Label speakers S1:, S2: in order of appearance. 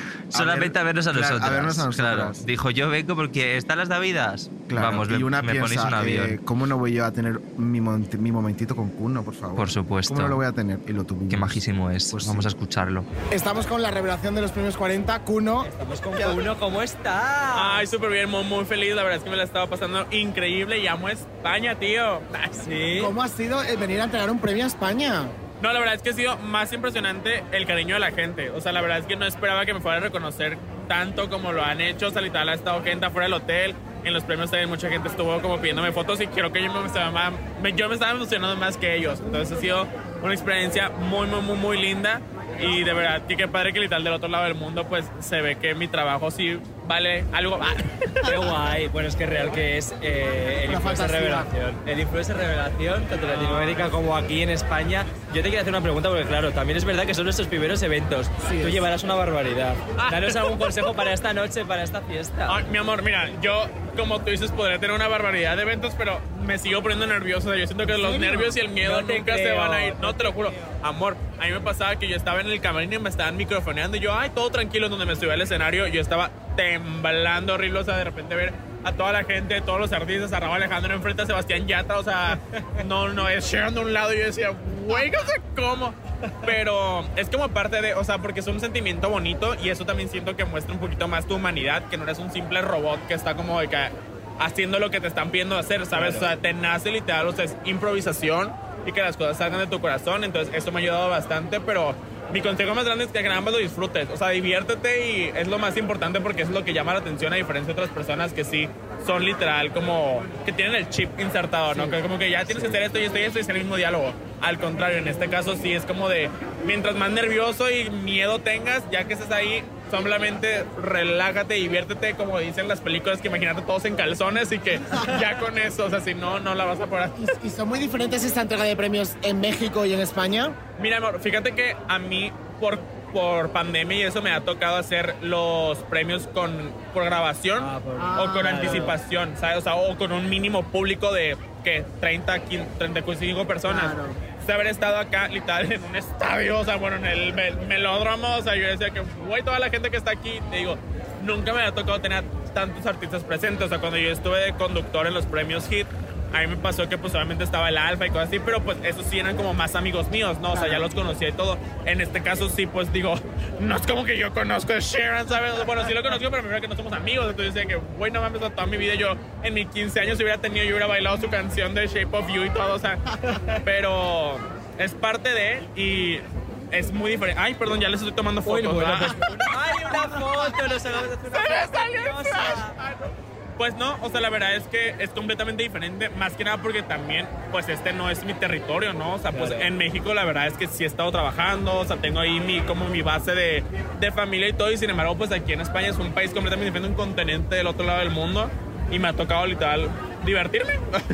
S1: a
S2: Solamente a,
S1: ver-
S2: vernos a
S1: claro,
S2: nosotros.
S1: A vernos a
S2: Claro.
S1: nosotras.
S2: Dijo, yo vengo porque están las Davidas.
S1: Claro,
S2: Vamos,
S1: y
S2: me-
S1: una
S2: me
S1: piensa,
S2: ponéis un avión.
S1: eh, ¿Cómo no voy yo a tener mi, mont- mi momentito con Kuno, por favor?
S2: Por supuesto.
S1: ¿Cómo no lo voy a tener? Y lo tuvimos. Pues
S2: Qué majísimo es. Vamos a escucharlo.
S3: Estamos con la revelación de los premios 40, Kuno. Estamos con
S4: Uno, ¿cómo está?
S5: Ay, súper bien, muy, muy feliz. La verdad es que me la estaba pasando increíble. Y amo a España, tío. Sí.
S3: ¿Cómo ha sido eh, venir a entregar un premio a España?
S5: No, la verdad es que ha sido más impresionante el cariño de la gente. O sea, la verdad es que no esperaba que me fuera a reconocer tanto como lo han hecho. O sea, literal, ha estado gente afuera del hotel. En los premios también mucha gente estuvo como pidiéndome fotos y creo que yo me estaba, me- yo me estaba emocionando más que ellos. Entonces ha sido una experiencia muy, muy, muy, muy linda. Y de verdad, que qué padre que literal del otro lado del mundo, pues se ve que mi trabajo sí vale algo.
S4: Qué guay. Bueno, es que es real que es eh, el
S5: Una
S4: influencer
S5: fantasía.
S4: revelación. El influencer revelación, tanto
S3: Ah.
S4: en Latinoamérica como aquí en España. Yo te quería hacer una pregunta porque, claro, también es verdad que son nuestros primeros eventos. Tú
S5: es.
S4: llevarás una barbaridad.
S3: Ah.
S4: Danos algún consejo para esta noche, para esta fiesta.
S5: Ay, mi amor, mira, yo, como tú dices, podría tener una barbaridad de eventos, pero me sigo poniendo nervioso. O sea, yo siento que
S4: ¿En
S5: los
S4: serio?
S5: nervios y el miedo
S4: No te
S5: nunca se
S4: creo,
S5: van a ir. No, te lo juro. Amor, a mí me pasaba que yo estaba en el camerino y me estaban microfoneando. Y yo, ay, todo tranquilo, en donde me subí al escenario, yo estaba temblando horrible. O sea, de repente ver a toda la gente, todos los artistas, a Raúl Alejandro enfrente a Sebastián Yatra. O sea, no, no, es Sharon de un lado. Y yo decía, güey, no sé cómo. Pero es como parte de, o sea, porque es un sentimiento bonito y eso también siento que muestra un poquito más tu humanidad, que no eres un simple robot que está como de que haciendo lo que te están pidiendo hacer, ¿sabes? O sea, te nace literal, o sea, es improvisación y que las cosas salgan de tu corazón, entonces eso me ha ayudado bastante, pero mi consejo más grande es que nada más lo disfrutes, o sea, diviértete y es lo más importante porque es lo que llama la atención a diferencia de otras personas que sí son literal como que tienen el chip insertado, ¿no? Que como que ya tienes que hacer esto y esto y esto y es el mismo diálogo. Al contrario, en este caso sí es como de mientras más nervioso y miedo tengas, ya que estás ahí, Solamente relájate, diviértete, como dicen las películas, que imagínate todos en calzones y que ya con eso, o sea, si no, no la vas a poder hacer.
S3: ¿Y, y son muy diferentes esta entrega de premios en México y en España?
S5: Mira, amor, fíjate que a mí por, por pandemia y eso me ha tocado hacer los premios con, por grabación o con
S3: Ah.
S5: anticipación, ¿sabes? O sea, o con un mínimo público de, que 30, 15, 35 personas. O sea, haber estado acá, literal, en un estadio, o sea, bueno, en el mel- melódromo, o sea, yo decía que, güey, toda la gente que está aquí, te digo, nunca me había tocado tener tantos artistas presentes. O sea, cuando yo estuve de conductor en los premios Hit, a mí me pasó que, pues, obviamente estaba el Alfa y cosas así, pero pues, esos sí eran como más amigos míos, ¿no? O sea, ya los conocía y todo. En este caso, sí, pues, digo, no es como que yo conozco a Sharon, ¿sabes? Bueno, sí lo conozco, pero primero que no somos amigos. Entonces, yo decía que, güey, no mames, toda mi vida yo, en mis 15 años, si hubiera tenido, yo hubiera bailado su canción de Shape of You y todo, o sea, pero es parte de, y. Es muy diferente. Ay, perdón, ya les estoy tomando fotos.
S2: pues,
S4: bueno,
S5: ¿verdad?
S4: ¡Ay, una foto! Ah, Nos acabamos de hacer una
S5: ¡Se me
S4: foto
S5: salió el
S4: preciosa.
S5: Pues no, o sea, la verdad es que es completamente diferente, más que nada porque también, pues este no es mi territorio, ¿no? O sea, pues
S6: Claro.
S5: en México la verdad es que sí he estado trabajando, o sea, tengo ahí mi, como mi base de, de familia y todo, y sin embargo, pues aquí en España es un país completamente diferente, un continente del otro lado del mundo, y me ha tocado literal divertirme.